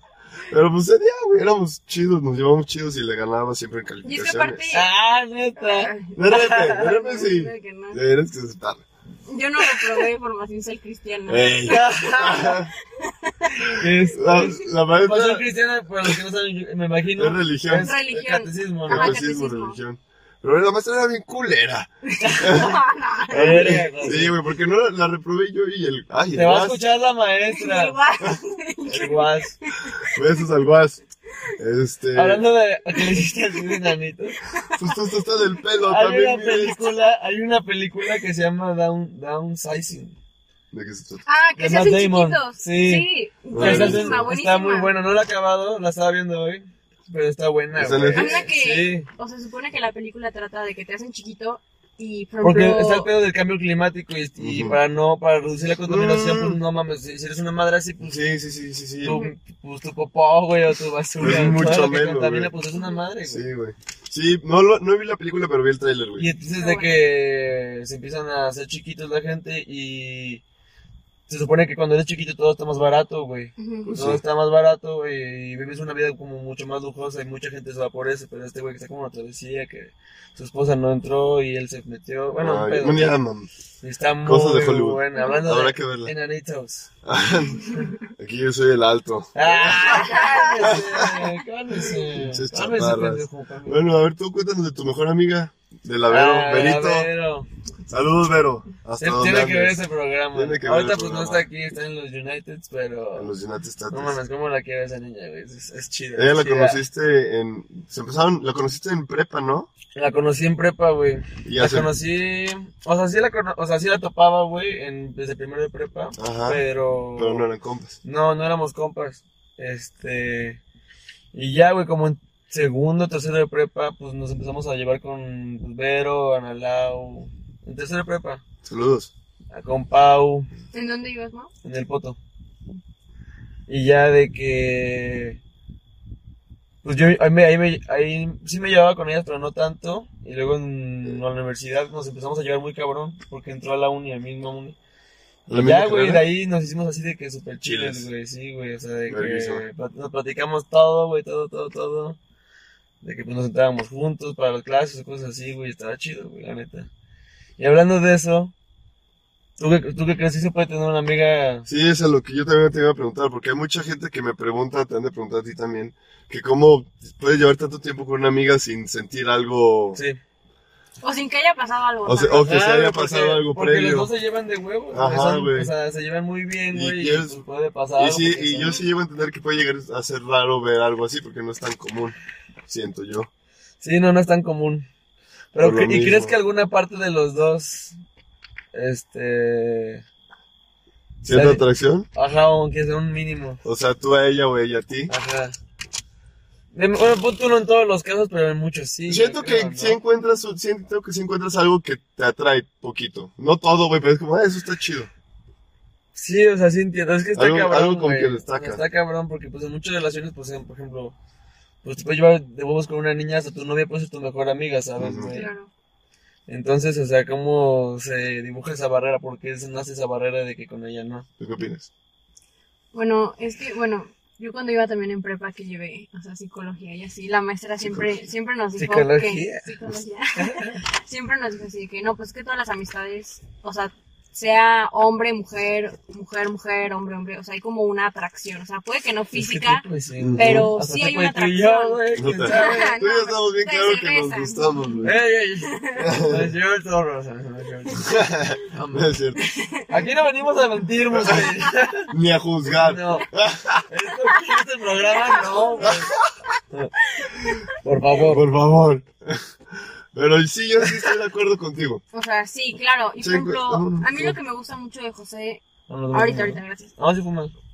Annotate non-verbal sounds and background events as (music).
pero pues ese día, güey, éramos chidos, nos llevamos chidos y le ganaba siempre en Y es que aparte. calificaciones. Ah, neta. Ay, De repente, de repente no, Ah, pues sí. creo que no. Tienes que aceptar. Eh. Yo no reprobé formación social cristiana. Ey. Es, ah, La, la maestra Pasión cristiana, para los que no saben, me imagino. Es religión. Pues, es Religión. Catecismo, ¿no? Ajá, catecismo, catecismo. religión. Pero la maestra era bien culera. Verga, güey. Sí, güey, porque no la, la reprobé yo y el. Ay, Te el va a guas. escuchar la (laughs) maestra. El guas. El guas. Besos al guas. Este. Hablando de que le hiciste al dinamito. Sus tostas del pelo Hay una también. mire. película, hay una película que se llama Down, Downsizing. ¿De qué se trata? Ah, que De se Matt hacen Damon, chiquitos. sí. Sí. Bueno, Está- Buenísima, está, buenísima. muy buena, no la he acabado, la estaba viendo hoy, pero está buena. ¿Está en güey. Hay una que, Sí. o se supone que la película trata de que te hacen chiquito y, por Porque ejemplo, está el pedo del cambio climático y, y Ujú. para no, para reducir la contaminación, Mm. pues no mames, si si eres una madre así, pues, Sí, sí, sí, sí, sí. tu, pues tu popó, güey, o tu basura, Es Pues, todo mucho lo que menos, contamina, güey. pues es una madre, güey. Sí, güey. Sí, no, lo- no vi la película, pero vi el tráiler, Y güey. entonces de que se empiezan a hacer chiquitos la gente y se supone que cuando eres chiquito todo está más barato, güey. Ujú. Pues Todo sí. está más barato, güey, y vives una vida como mucho más lujosa y mucha gente se va por eso, pero este güey que está como en la travesía, que su esposa no entró y él se metió, bueno, un Ay, pedo. un día, mam. Y está muy Cosas de Hollywood. buena, hablando Habrá de que verla. enanitos. (laughs) Aquí yo soy el alto. ¡Ah, (laughs) cálmese, cálmese, Pinches cálmese, chaparras. pendejo, cálmese. Bueno, a ver, tú cuéntanos de tu mejor amiga, de la Vero, Ah, Verito. Vero. Saludos, Vero. Hasta Se- donde tiene que ver andes. ese programa. Tiene que ver Ahorita el pues no programa. está aquí, está en los Uniteds, pero... En los United States. No mames, ¿cómo la quiero a esa niña, güey? Es, es chida. Ella es la chida. conociste en. Se empezaron, la conociste en prepa, ¿no? La conocí en prepa, güey. Y La hace- conocí... O sea, sí la, cono- o sea, sí la topaba, güey, en- desde primero de prepa. Ajá. Pero... Ah, Pero no eran compas. No, no éramos compas. Este. Y ya, güey, como en segundo, tercero de prepa, pues nos empezamos a llevar con pues, Vero, Analao. En tercero de prepa, Saludos. a- con Pau, ¿En dónde ibas, no? en el Poto. Y ya de que. Pues yo ahí, me- ahí me- ahí sí me llevaba con ellas, pero no tanto. Y luego en la universidad nos empezamos a llevar muy cabrón, porque entró a la uni, a mi misma uni. ¿La Y misma ya, güey, carrera? de ahí nos hicimos así de que super Chiles. chiles, güey, sí, güey, o sea, de que Verguísima. plat- nos platicamos todo, güey, todo, todo, todo. De que pues nos sentábamos juntos para las clases o cosas así, güey, estaba chido, güey, la neta. Y hablando de eso, ¿tú qué, tú qué crees? ¿Sí se puede tener una amiga? Sí, eso es lo que yo también te iba a preguntar, porque hay mucha gente que me pregunta, te han de preguntar a ti también, que cómo puedes llevar tanto tiempo con una amiga sin sentir algo, Sí. O sin que haya pasado algo. o, se- ¿sabes? o que se Ah, haya porque- pasado algo porque los previo. dos se llevan de huevo, güey, Ajá, son- güey. o sea, se llevan muy bien, Y güey, y, quieres- pues, puede pasar Y algo sí, porque y yo son- sí llevo a entender que puede llegar a ser raro ver algo así, porque no es tan común, siento yo. Sí, no, no es tan común. Pero, Por lo cre- ¿y mismo. crees que alguna parte de los dos, este, ¿Siento Sí. atracción? ajá, aunque sea un mínimo, O sea, tú a ella o ella a ti. ajá. De- bueno, punto uno en todos los casos, pero en muchos sí. Siento yo creo, que ¿no? si encuentras, siento que si encuentras algo que te atrae poquito. No todo, güey, pero es como, ah, eso está chido. Sí, o sea, sí entiendo. Es que está Algo- cabrón. algo con güey. que destaca. Está cabrón porque, pues, en muchas relaciones, pues, en- por ejemplo, pues te puedes llevar de huevos con una niña hasta tu novia, puede ser tu mejor amiga, ¿sabes, Ujú. güey? Claro. Entonces, o sea, ¿cómo se dibuja esa barrera? ¿Por qué se nace esa barrera de que con ella no? ¿Tú qué opinas? Bueno, es que, bueno, yo cuando iba también en prepa que llevé, o sea, psicología y así, la maestra siempre, siempre nos dijo Psicología. que... Psicología. (laughs) siempre nos dijo así que, no, pues que todas las amistades, o sea, sea hombre, mujer, mujer, mujer, hombre, hombre, o sea, hay como una atracción, o sea, puede que no Es que física, tú, pues, sí. Mm. pero Hasta sí se hay puede una tú y yo, atracción. güey, No quién te- sabe. Ah, Tú y yo (laughs) no, estamos bien claros ustedes se que nos besan. gustamos, güey. Ey, ey. Me llevo el zorro, o sea, me llevo el zorro. No es cierto. Aquí no venimos a mentirnos, güey. Ni a juzgar. No. Esto aquí en este programa no, güey. Por favor. Por favor. (laughs) Pero sí, yo sí estoy de acuerdo contigo. O sea, sí, claro. Y Sí, por ejemplo, güey, vámonos, a mí güey. lo que me gusta mucho de José, Vamos, ahorita, vamos. ahorita, gracias. Vamos a fumar.